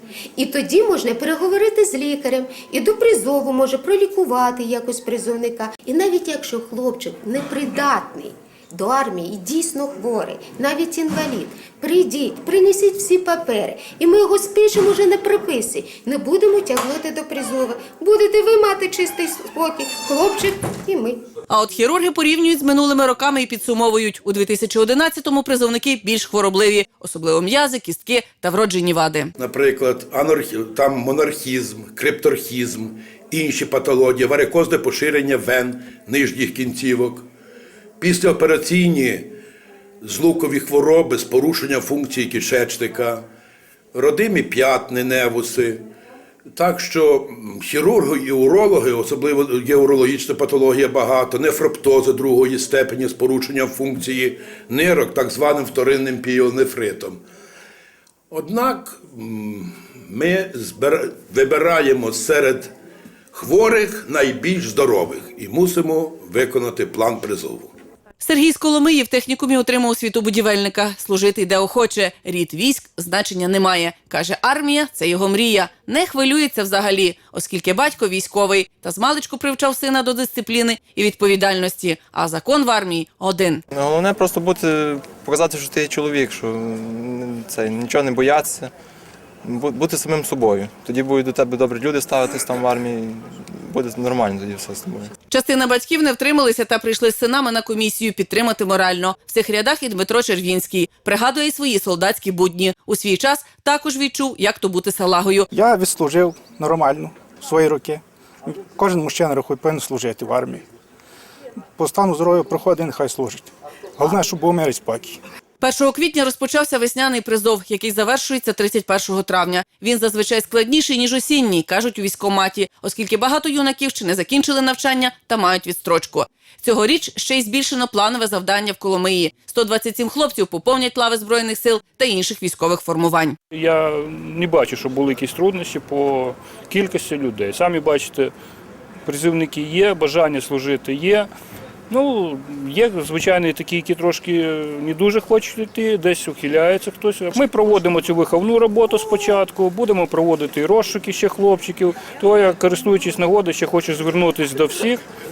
І тоді можна переговорити з лікарем, і до призову може пролікувати якось призовника. І навіть якщо хлопчик непридатний до армії і дійсно хворий, навіть інвалід, прийдіть, принесіть всі папери, і ми його спишемо вже на приписи. Не будемо тягнути до призову. Будете ви мати чистий спокій, хлопчик і ми. А от хірурги порівнюють з минулими роками і підсумовують у 2011-му призовники більш хворобливі, особливо м'язи, кістки та вроджені вади. Наприклад, анархі... там монархізм, крипторхізм, інші патології, варикозне поширення вен нижніх кінцівок, післяопераційні злукові хвороби з порушенням функції кишечника, родимі п'ятни, невуси. Так що хірурги і урологи, особливо є урологічна патологія багато, нефроптози другої степені з порушенням функції нирок, так званим вторинним піонефритом. Однак ми вибираємо серед хворих найбільш здорових і мусимо виконати план призову. Сергій з Коломиї в технікумі отримав освіту будівельника. Служити йде охоче. Рід військ значення немає. Каже, армія це його мрія. Не хвилюється взагалі, оскільки батько військовий та змалечку привчав сина до дисципліни і відповідальності. А закон в армії один. Ну, Головне просто бути, показати, що ти чоловік, що це, нічого не боятися, бути самим собою. Тоді будуть до тебе добрі люди ставитись там в армії, буде нормально тоді все з тобою. Частина батьків не втрималися та прийшли з синами на комісію підтримати морально. В цих рядах і Дмитро Червінський пригадує свої солдатські будні. У свій час також відчув, як то бути салагою. Я відслужив нормально в свої роки. Кожен мужчина рахує, повинен служити в армії. По стану здоров'я проходить, нехай служить. Головне, щоб був мир і спокій. 1 квітня розпочався весняний призов, який завершується 31 травня. Він зазвичай складніший ніж осінній, кажуть у військкоматі, оскільки багато юнаків ще не закінчили навчання та мають відстрочку. Цьогоріч ще й збільшено планове завдання в Коломиї. 127 хлопців поповнять лави збройних сил та інших військових формувань. Я не бачу, що були якісь труднощі по кількості людей. Самі бачите, призивники є, бажання служити є. Ну, є, звичайно, такі, які трошки не дуже хочуть йти, десь ухиляється хтось. Ми проводимо цю виховну роботу спочатку, будемо проводити розшуки ще хлопчиків. То я, користуючись нагодою, ще хочу звернутися до всіх,